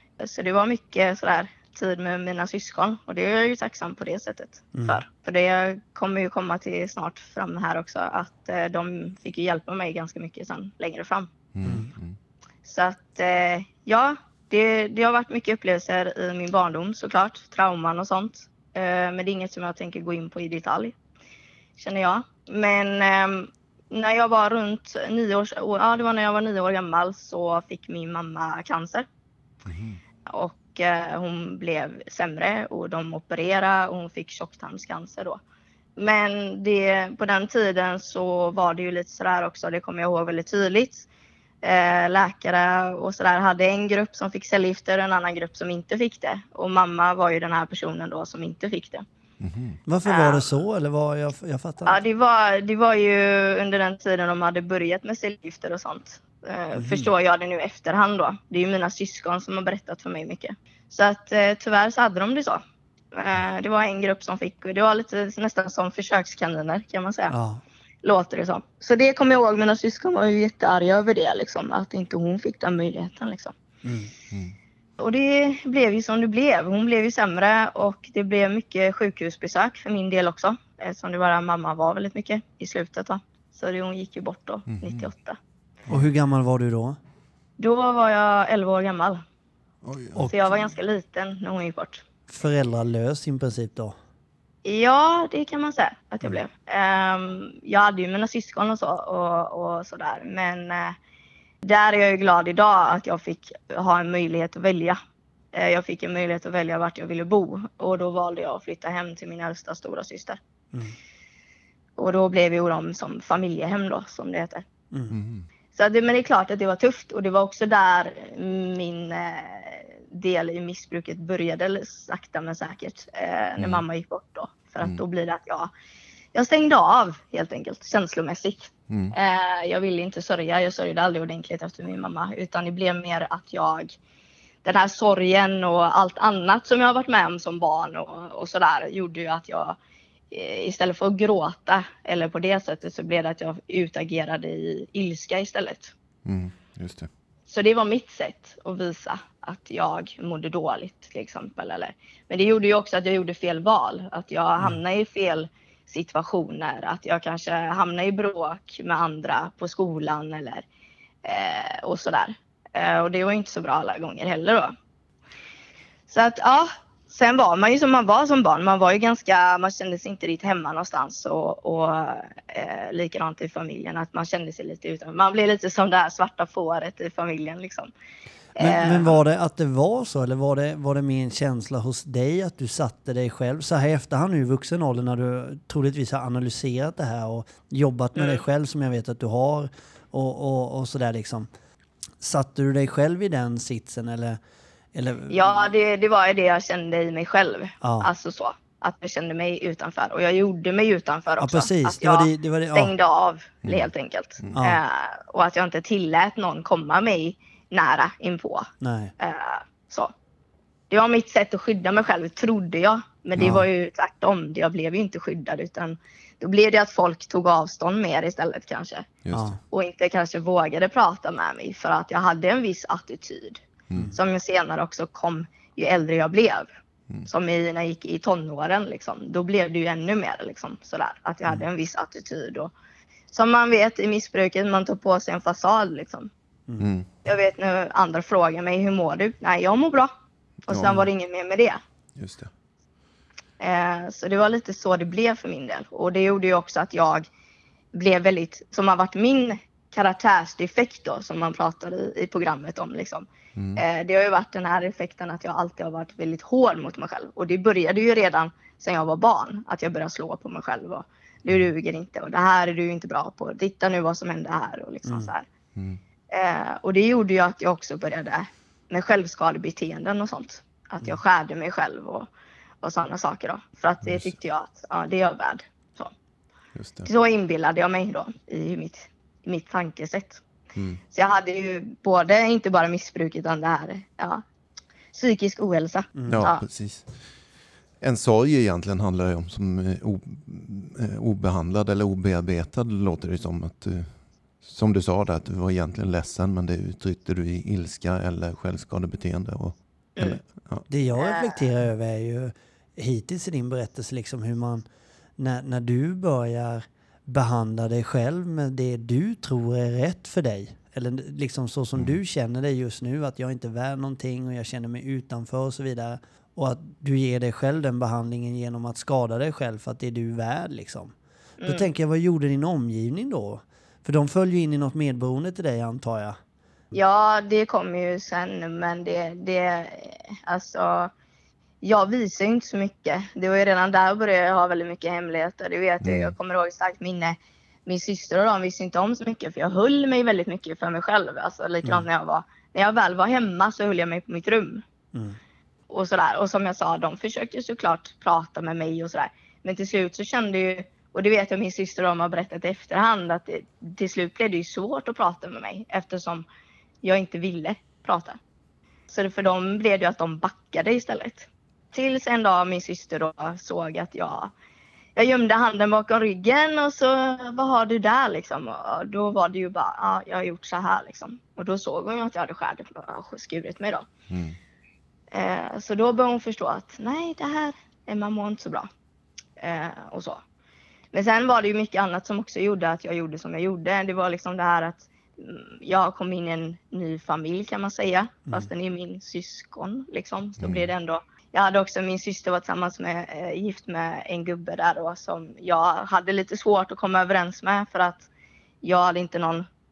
Så det var mycket sådär tid med mina syskon och det är jag ju tacksam på det sättet Mm. för. För det kommer ju komma till snart fram här också att eh, de fick ju hjälpa mig ganska mycket sen längre fram. Mm. Mm. Så att eh, ja, det, det har varit mycket upplevelser i min barndom såklart, trauman och sånt. Eh, men det är inget som jag tänker gå in på i detalj, känner jag. Men ehm, när jag var runt nio års, ja det var när jag var nio år gammal så fick min mamma cancer. Mhm. Och eh, hon blev sämre och de opererade och hon fick tjocktarmscancer då. Men det, på den tiden så var det ju lite sådär också, det kommer jag ihåg väldigt tydligt. Eh, läkare och sådär hade en grupp som fick cellgifter och en annan grupp som inte fick det. Och mamma var ju den här personen då som inte fick det. Mhm. Varför var det så? Eller vad? Jag, jag fattar Ja, det var, det var ju under den tiden de hade börjat med cellgifter och sånt. Eh, Förstår jag det nu efterhand då. Det är ju mina syskon som har berättat för mig mycket. Så att eh, tyvärr så hade de det så. Eh, det var en grupp som fick, och det var lite nästan som försökskaniner kan man säga. Ja. Låter det som. Så det kommer jag ihåg, mina syskon var ju jättearga över det liksom. Att inte hon fick den möjligheten liksom. Mm. Mm. Och det blev ju som det blev. Hon blev ju sämre och det blev mycket sjukhusbesök för min del också. Eftersom det bara mamma var väldigt mycket i slutet då. Så det, hon gick ju bort då, Mhm. 98. Och hur gammal var du då? Då var jag 11 år gammal. Oj, Och Så jag var ganska liten när hon gick bort. föräldralös i princip då? Ja, det kan man säga att jag blev. Ehm, jag hade ju mina syskon och så och, och sådär. Men eh, där är jag ju glad idag att jag fick ha en möjlighet att välja. Eh, jag fick en möjlighet att välja vart jag ville bo och då valde jag att flytta hem till min äldsta stora syster. Mm. Och då blev ju de som familjehem då, som det heter. Mm. Mhm. Så det, men det är klart att det var tufft och det var också där min eh, del i missbruket började eller sakta men säkert. Eh, när Mm. mamma gick bort då. För att Mm. då blir det att jag, jag stängde av helt enkelt känslomässigt. Mm. Eh, jag ville inte sörja, jag sörjde aldrig ordentligt efter min mamma. Utan det blev mer att jag, den här sorgen och allt annat som jag har varit med om som barn och, och sådär gjorde ju att jag eh, istället för att gråta eller på det sättet så blev det att jag utagerade i ilska istället. Mm. Just det. Så det var mitt sätt att visa att jag mådde dåligt till exempel. Eller. Men det gjorde ju också att jag gjorde fel val. Att jag hamnade i fel situationer. Att jag kanske hamnade i bråk med andra på skolan eller eh, och sådär. Eh, och det var ju inte så bra alla gånger heller då. Så att ja, sen var man ju som man var som barn. Man var ju ganska, man kände sig inte riktigt hemma någonstans och, och eh, likadant i familjen att man kände sig lite utan. Man blev lite som det här svarta fåret i familjen liksom. Men, Eh, men var det att det var så eller var det, var det mer en känsla hos dig att du satte dig själv så här i efterhand nu i vuxen ålder när du troligtvis har analyserat det här och jobbat med Mm. dig själv som jag vet att du har och, och, och sådär liksom. Satte du dig själv i den sitsen eller? eller Ja, det, det var ju det jag kände i mig själv. Ja. Alltså så. Att jag kände mig utanför. Och jag gjorde mig utanför ja också. precis. Att Det var jag det, det, var det, ja. stängde av Mm. helt enkelt. Ja. Eh, och att jag inte tillät någon komma mig nära inpå. Nej. Eh, så. Det var mitt sätt att skydda mig själv, trodde jag. Men det Ja. var ju tvärtom. Jag blev ju inte skyddad utan då blev det att folk tog avstånd mer istället kanske. Och inte kanske vågade prata med mig för att jag hade en viss attityd. Mm. Som senare också kom ju äldre jag blev. Mm. Som i, när jag gick i tonåren liksom. Då blev det ju ännu mer liksom sådär. Att jag hade en viss attityd och som man vet i missbruket, man tar på sig en fasad liksom. Mm. Jag vet när andra frågar mig, hur mår du? Nej, jag mår bra. Och sen Ja. var det inget mer med det. Just det. Eh, så det var lite så det blev för min del. Och det gjorde ju också att jag blev väldigt, som har varit min karaktärsdefekt då som man pratade i, i programmet om liksom. Mm. Eh, det har ju varit den här effekten att jag alltid har varit väldigt hård mot mig själv och det började ju redan sedan jag var barn att jag började slå på mig själv och du duger inte och det här är du inte bra på. Titta nu vad som hände här och liksom Mm. så här. Mm. Eh, och det gjorde ju att jag också började med självskadebeteenden och sånt. Att jag skärde mig själv och, och sådana saker då. För att det tyckte jag att ja, det är jag värd. Så, så inbillade jag mig då i mitt, i mitt tankesätt. Mm. Så jag hade ju både, inte bara missbruk utan det här, ja, psykisk ohälsa. Mm. Ja, Ja. precis. En sorg egentligen handlar det om som o, eh, obehandlad eller obearbetad låter det som. Att du, som du sa där, att du var egentligen ledsen men det uttryckte du i ilska eller självskadebeteende. Och, Mm. eller, ja. Det jag reflekterar över är ju hittills i din berättelse liksom hur man, när, när du börjar behandla dig själv med det du tror är rätt för dig. Eller liksom så som du känner dig just nu, att jag inte är värd någonting och jag känner mig utanför och så vidare. Och att du ger dig själv den behandlingen genom att skada dig själv för att det är du värd liksom. Då tänker jag, vad gjorde din omgivning då? För de följer ju in i något medberoende till dig antar jag. Ja, det kommer ju sen, men det, det, alltså, jag visar ju inte så mycket. Det var ju redan där jag började ha väldigt mycket hemligheter. Det vet jag. Mm. Jag kommer ihåg starkt minne. Min syster och de visste inte om så mycket, för jag höll mig väldigt mycket för mig själv. Alltså likadant när jag var, när jag väl var hemma så höll jag mig på mitt rum. Mm. Och sådär. Och som jag sa, de försökte såklart prata med mig och sådär. Men till slut så kände ju, och det vet jag min syster och de har berättat i efterhand, att det, till slut blev det ju svårt att prata med mig eftersom jag inte ville prata. Så det, för dem blev det ju att de backade istället. Tills en dag min syster då såg att jag, jag gömde handen bakom ryggen och så, vad har du där liksom? Och då var det ju bara, ja, jag har gjort så här liksom. Och då såg hon ju att jag hade skärt, skurit mig då. Mm. Eh, så då började hon förstå att nej, det här, Emma mår inte så bra. Eh, och så. Men sen var det ju mycket annat som också gjorde att jag gjorde som jag gjorde. Det var liksom det här att mm, jag kom in i en ny familj kan man säga. Fast den är min syskon liksom. Så Mm. blev det ändå. Jag hade också, min syster var tillsammans med, eh, gift med en gubbe där då som jag hade lite svårt att komma överens med för att jag hade inte någon